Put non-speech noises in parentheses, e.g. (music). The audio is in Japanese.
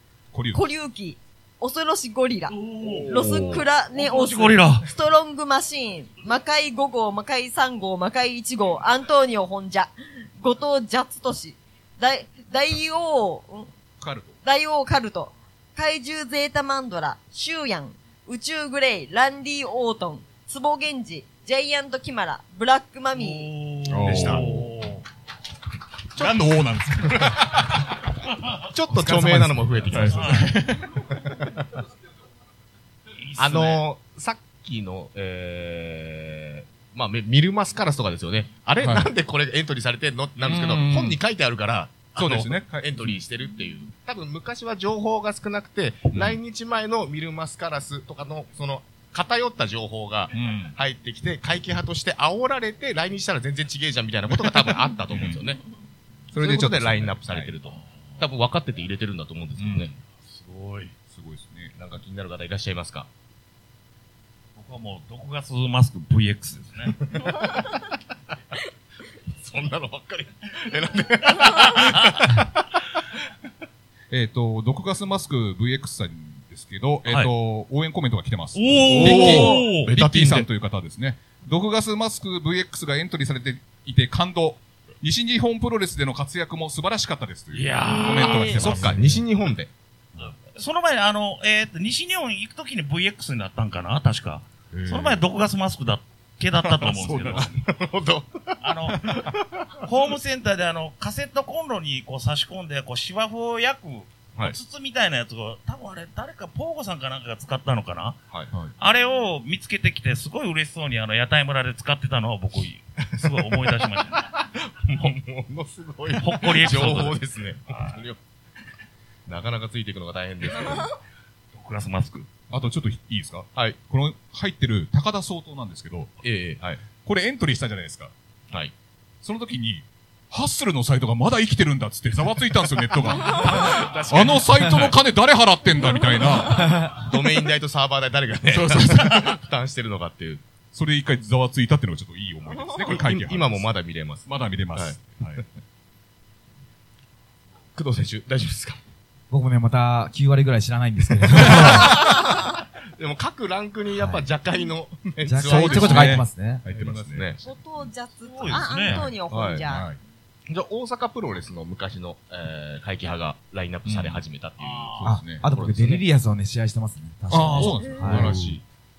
コリー、ウスコリュウキ、恐ろしゴリラ、ロス・クラネオス、ゴリラ。ストロングマシーン、魔界5号、魔界3号、魔界1号、アントニオ・本社、後藤・ジャツトシ、大、大王、んカルト。大王カルト、怪獣ゼータマンドラ、シュウヤン、宇宙グレイ、ランディ・オートン、ツボゲンジ、ジャイアント・キマラ、ブラック・マミー、でした何の王なんですかちょっと著名なのも増えてきました。ああの、のー、さっきの、えー、まあ、めミルマスカラスとかですよね。あれ、はいなんでこれエントリーされてんのってなるんですけうど、んうん本に書いてあるから、あのそうですねはいエントリーしてるっていう。多分昔は情報が少なくて、来日前のミルマスカラスとかの、その、偏った情報がうん。入ってきて、会計派として煽られて、来日したら全然違えじゃんみたいなことが多分あったと思うんですよね。そそれれででちちょょっっととラインナップされてると。多分分かってて入れてるんだと思うんですけどね。すごい。すごいですね。なんか気になる方いらっしゃいますか僕はもう、毒ガスマスク VX ですね。そ (laughs) んなのばっかり。えっと、毒ガスマスク VX さんですけど、えっと、応援コメントが来てます。おリッキーさんという方ですね。毒ガスマスク VX がエントリーされていて感動。西日本プロレスでの活躍も素晴らしかったですといういやーコメントが来てます。そっか、西日本で。その前に、あの、えーと、西日本行くときに VX になったんかな確か。その前、毒ガスマスクだ、系だったと思うんですけど。なるほど。あ (laughs) の、ホームセンターであの、カセットコンロにこう差し込んで、こう、芝生を焼く、はい筒みたいなやつを、多分あれ、誰か、ポーゴさんかなんかが使ったのかなはい。あれを見つけてきて、すごい嬉しそうに、あの、屋台村で使ってたのを僕、すごい思い出しま (laughs) した。ものすごいほっこりエピ情ソード報でですね。それをなかなかついていくのが大変ですけど。毒ガスマスク。あとちょっといいですかはい。この入ってる高田総統なんですけど、ええ、はい。これエントリーしたじゃないですか。 (laughs) はい。その時に、ハッスルのサイトがまだ生きてるんだっつってざわついたんですよ、ネットが。あのサイトの金誰払ってんだみたいな。ドメイン代とサーバー代誰がね、そうそうそう。負担してるのかっていう。それで一回ざわついたっていうのがちょっといい思い出ですね。これ会見今もまだ見れます。まだ見れます。はい工藤選手、大丈夫ですか僕もね、また9割ぐらい知らないんです (laughs) けど。でも各ランクにやっぱ若干のメンツ若は干ちょこちょこ入ってますね。入ってますね。。後藤ジャツそうと、ですねあ、アントニオ・本社。はい。じゃあ大阪プロレスの昔の、えー、会期派がラインナップされ始めたっていう。ああそうですね、あと僕、デリリアスをね、試合してますね。確かああ、に。そうなんですね。素晴らしい。